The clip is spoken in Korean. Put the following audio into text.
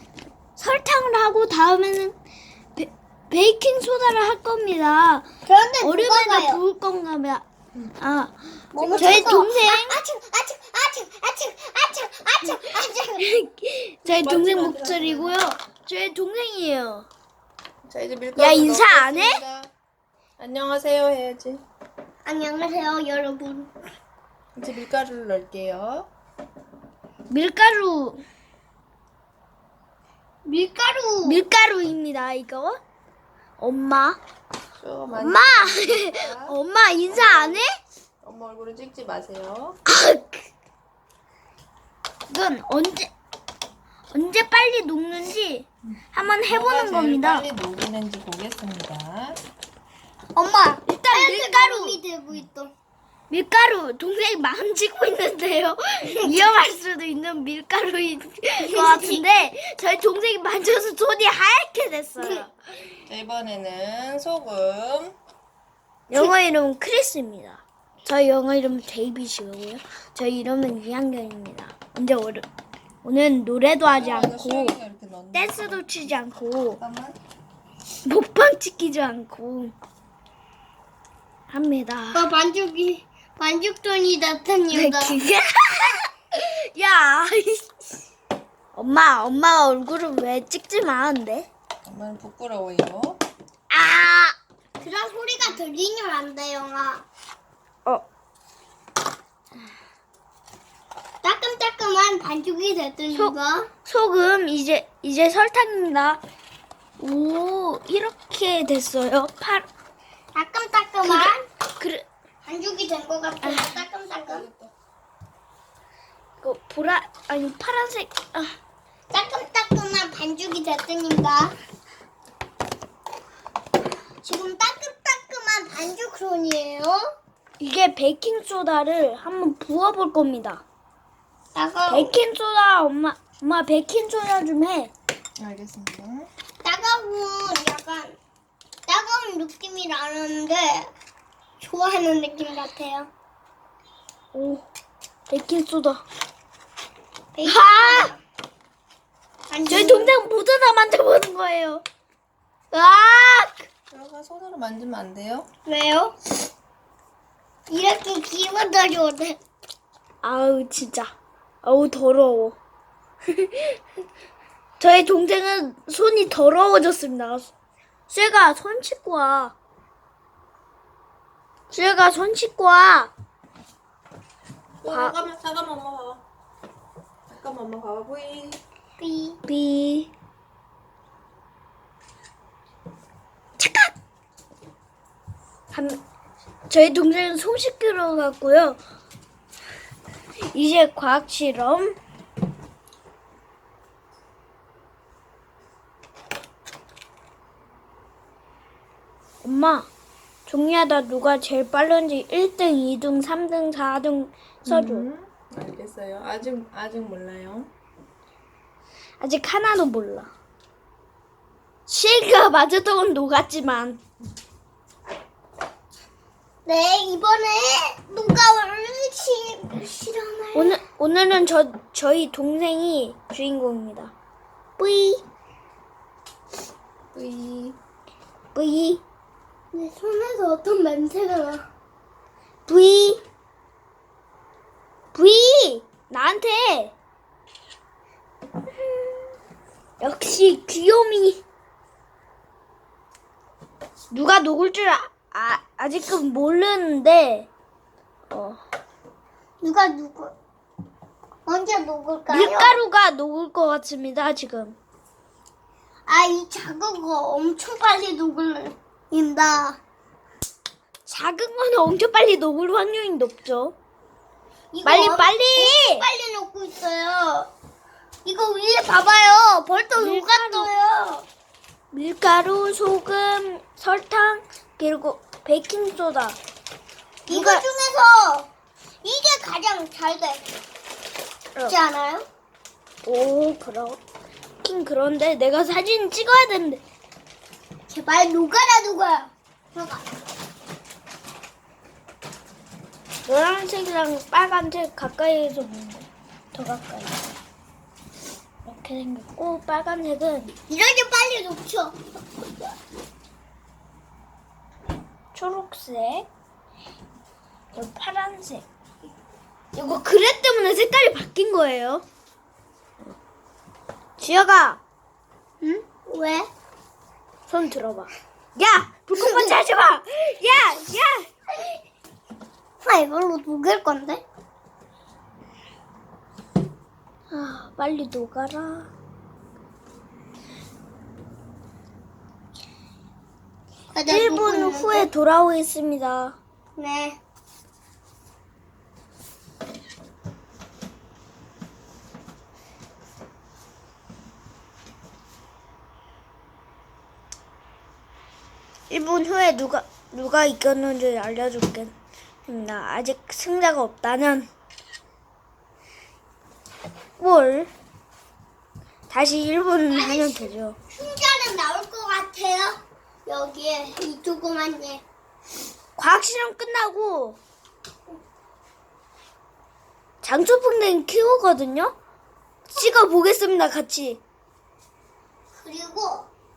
설탕을 하고 다음에는 베, 베이킹 소다를 할 겁니다. 그런데 얼음에다? 부을 건가 아 뭐뭐 저희 쳐서. 동생 아층 아층 아층 아층 아층 아층 아층 저희 동생 목소리고요. 저희 동생이에요. 자 이제 밀가루 야, 인사 안 해? 넣겠습니다. 안녕하세요 해야지. 안녕하세요 여러분 이제 밀가루를 넣을게요. 밀가루 밀가루 밀가루입니다 이거. 엄마 좀 엄마 엄마 인사 안 해? 엄마 얼굴은 찍지 마세요. 이건 언제 언제 빨리 녹는지 한번 해보는 제일 겁니다. 빨리 녹이는지 보겠습니다. 엄마 일단 밀가루 되고 있어 밀가루 동생이 만지고 있는데요. 위험할 수도 있는 밀가루인 것 같은데 저희 동생이 만져서 손이 하얗게 됐어요. 자, 이번에는 소금. 영어 이름은 크리스입니다. 저희 영어 이름은 데이비시고요. 저희 이름은 2학년입니다. 근데 오늘 오늘 노래도 하지 아, 이거 않고 댄스도 추지 않고 잠깐만. 먹방 찍기도 않고 합니다. 어, 반죽이 반죽돈이 나타납니다 그게 야 엄마 엄마 얼굴은 왜 찍지 마는데? 엄마는 부끄러워요. 아 그런 소리가 들리면 안돼 영아 따끔따끔한 반죽이 됐으니까 소금 이제 이제 설탕입니다. 오 이렇게 됐어요. 팔 따끔따끔한 그래 반죽이 된 것 같아요. 따끔따끔. 그 보라 아니 파란색 아, 따끔따끔한 반죽이 됐으니까 지금 따끔따끔한 반죽 손이에요. 이게 베이킹 소다를 한번 부어 볼 겁니다. 따가워 베이킹 소다 엄마 엄마 베이킹 소다 좀 해. 알겠습니다. 따가운 약간 따가운 느낌이 나는데 좋아하는 느낌 같아요. 오 베이킹 소다. 베이킹 아! 반죽. 저희 동생 모두다 만져보는 거예요. 아! 들어가 손으로 만지면 안 돼요? 왜요? 이렇게 기분도 좋은데 아우 진짜 아우 더러워. 저희 동생은 손이 더러워졌습니다. 쇠가 손 씻고 와. 쇠가 손 씻고 와. 어, 봐. 잠깐만 잠깐만 엄마 봐봐. 잠깐만 엄마 봐봐 보이. 삐. 삐. 착각. 한 저희 동생은 손 씻기러 갔고요. 이제 과학 실험. 엄마, 종이하다 누가 제일 빠른지 1등, 2등, 3등, 4등 써줘. 음, 알겠어요. 아직 아직 몰라요. 아직 하나도 몰라. 실가 맞았던 녹았지만 네 이번에 누가 얼른 오늘 오늘은 저 저희 동생이 주인공입니다. 뿌이 뿌이. 뿌이 내 손에서 어떤 냄새가 나. 뿌이 뿌이 나한테 역시 귀요미 누가 녹을 줄 아, 아, 아직은 모르는데 어. 누가 누구 언제 녹을까요? 밀가루가 녹을 것 같습니다 지금. 아 이 작은 거 엄청 빨리 녹을린다. 작은 거는 엄청 빨리 녹을 확률이 높죠. 이거 빨리 엄- 빨리. 엄청 빨리 녹고 있어요. 이거 위에 봐봐요. 벌써 밀가루. 녹았어요. 밀가루, 소금, 설탕, 그리고 베이킹 소다. 이거 누가- 중에서 이게 가장 잘 되지 않아요? 오 그렇긴 그런데 내가 사진 찍어야 되는데 제발 녹아라 녹아. 녹아. 노란색이랑 빨간색 가까이에서 보는 거. 더 가까이. 이렇게 생겼고 빨간색은 이렇게 빨리 녹죠. 초록색, 파란색. 이거 그래 때문에 색깔이 바뀐 거예요. 지혁아, 응? 왜? 손 들어봐. 야, 불꽃받치 하지 마. 야, 야. 아 이걸로 녹일 건데? 아, 빨리 녹아라. 아, 나 1분 녹았는데. 후에 돌아오겠습니다. 네. 일분 후에 누가 누가 이겼는지 알려줄겠습니다. 아직 승자가 없다면 뭘 다시 1분 하면 되죠. 흉자는 나올 것 같아요. 여기에 이 조그만 얘. 과학 실험 끝나고 장초풍뎅이 키우거든요. 찍어 보겠습니다. 같이. 그리고